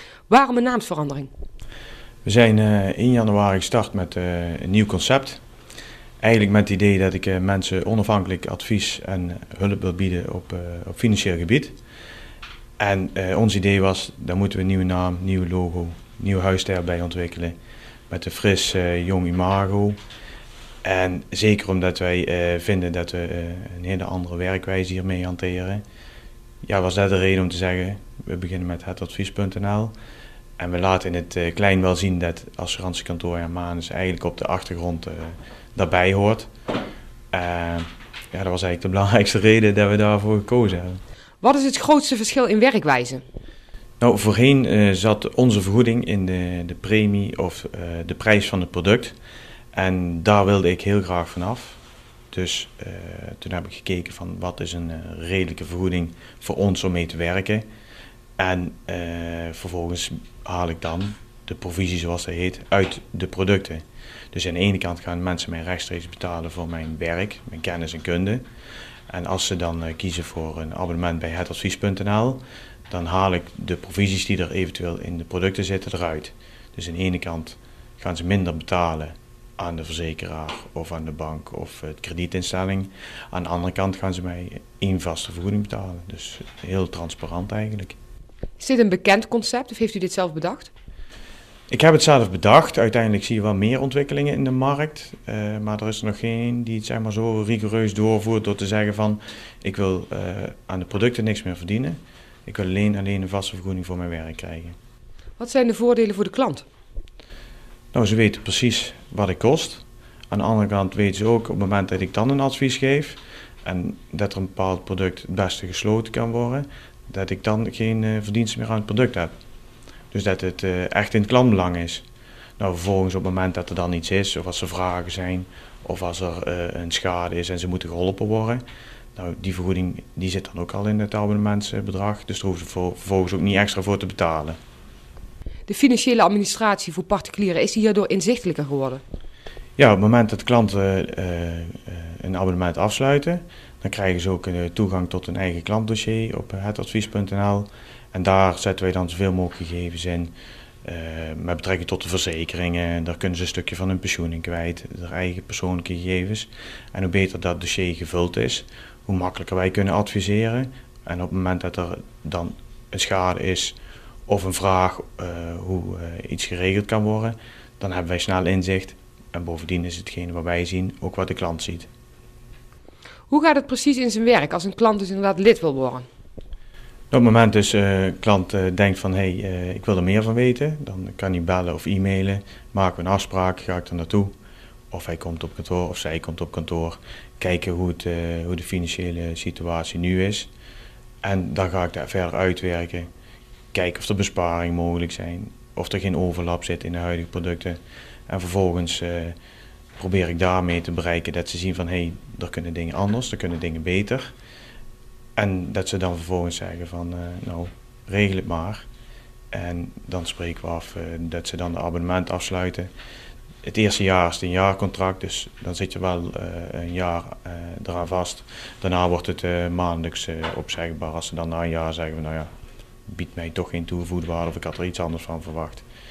Waarom een naamsverandering? We zijn uh, in januari gestart met uh, een nieuw concept. Eigenlijk met het idee dat ik uh, mensen onafhankelijk advies en hulp wil bieden op, op financieel gebied. En ons idee was, daar moeten we een nieuwe naam, nieuw logo, nieuw huisstijl bij ontwikkelen. Met een fris jong imago. En zeker omdat wij uh, vinden dat we uh, een hele andere werkwijze hiermee hanteren. Ja, was dat de reden om te zeggen, we beginnen met hetadvies.nl. En we laten in het uh, klein wel zien dat assurantiekantoor Hermanus eigenlijk op de achtergrond daarbij hoort. ja, dat was eigenlijk de belangrijkste reden dat we daarvoor gekozen hebben. Wat is het grootste verschil in werkwijze? Nou, voorheen zat onze vergoeding in de, de premie of de prijs van het product. En daar wilde ik heel graag vanaf. Dus uh, toen heb ik gekeken van wat is een uh, redelijke vergoeding voor ons om mee te werken. En uh, vervolgens haal ik dan de provisie zoals dat heet uit de producten. Dus aan de ene kant gaan mensen mij rechtstreeks betalen voor mijn werk, mijn kennis en kunde. En als ze dan kiezen voor een abonnement bij hetadvies.nl, dan haal ik de provisies die er eventueel in de producten zitten eruit. Dus aan de ene kant gaan ze minder betalen aan de verzekeraar of aan de bank of het kredietinstelling. Aan de andere kant gaan ze mij één vaste vergoeding betalen. Dus heel transparant eigenlijk. Is dit een bekend concept of heeft u dit zelf bedacht? Ik heb het zelf bedacht. Uiteindelijk zie je wel meer ontwikkelingen in de markt. Uh, maar er is er nog geen die het zeg maar, zo rigoureus doorvoert door te zeggen van... ik wil uh, aan de producten niks meer verdienen. Ik wil alleen, alleen een vaste vergoeding voor mijn werk krijgen. Wat zijn de voordelen voor de klant? Nou, ze weten precies wat het kost. Aan de andere kant weten ze ook op het moment dat ik dan een advies geef en dat er een bepaald product het beste gesloten kan worden, dat ik dan geen uh, meer aan het product heb. Dus dat het uh, echt in het klantbelang is. Nou, vervolgens op het moment dat er dan iets is, of als er vragen zijn, of als er uh, een schade is en ze moeten geholpen worden, nou, die vergoeding die zit dan ook al in het abonnementsbedrag, dus daar hoeven ze vervolgens ook niet extra voor te betalen de financiële administratie voor particulieren, is hierdoor inzichtelijker geworden? Ja, op het moment dat klanten uh, een abonnement afsluiten, dan krijgen ze ook uh, toegang tot een eigen klantdossier op hetadvies.nl. En daar zetten wij dan zoveel mogelijk gegevens in. met betrekking tot de verzekeringen, daar kunnen ze een stukje van hun pensioen in kwijt, hun eigen persoonlijke gegevens. En hoe beter dat dossier gevuld is, hoe makkelijker wij kunnen adviseren. En op het moment dat er dan een schade is, of een vraag uh, hoe uh, iets geregeld kan worden, dan hebben wij snel inzicht. En bovendien is hetgene wat wij zien ook wat de klant ziet. Hoe gaat het precies in zijn werk als een klant dus inderdaad lid wil worden? Op het moment dus uh, klant denkt van hé, hey, ik wil er meer van weten, dan kan hij bellen of e-mailen, maken we een afspraak, ga ik er naartoe. Of hij komt op kantoor of zij komt op kantoor, kijken hoe, het, hoe de financiële situatie nu is. En dan ga ik daar verder uitwerken kijken of er besparingen mogelijk zijn, of er geen overlap zit in de huidige producten. En vervolgens uh, probeer ik daarmee te bereiken dat ze zien van hé, hey, er kunnen dingen anders, er kunnen dingen beter. En dat ze dan vervolgens zeggen van uh, nou, regel het maar. En dan spreken we af uh, dat ze dan de abonnement afsluiten. Het eerste jaar is het een jaarcontract, dus dan zit je wel een jaar eraan vast. Daarna wordt het maandelijks opzegbaar. Als ze dan na een jaar zeggen, nou ja, biedt mij toch geen toegevoegde waarde of ik had er iets anders van verwacht.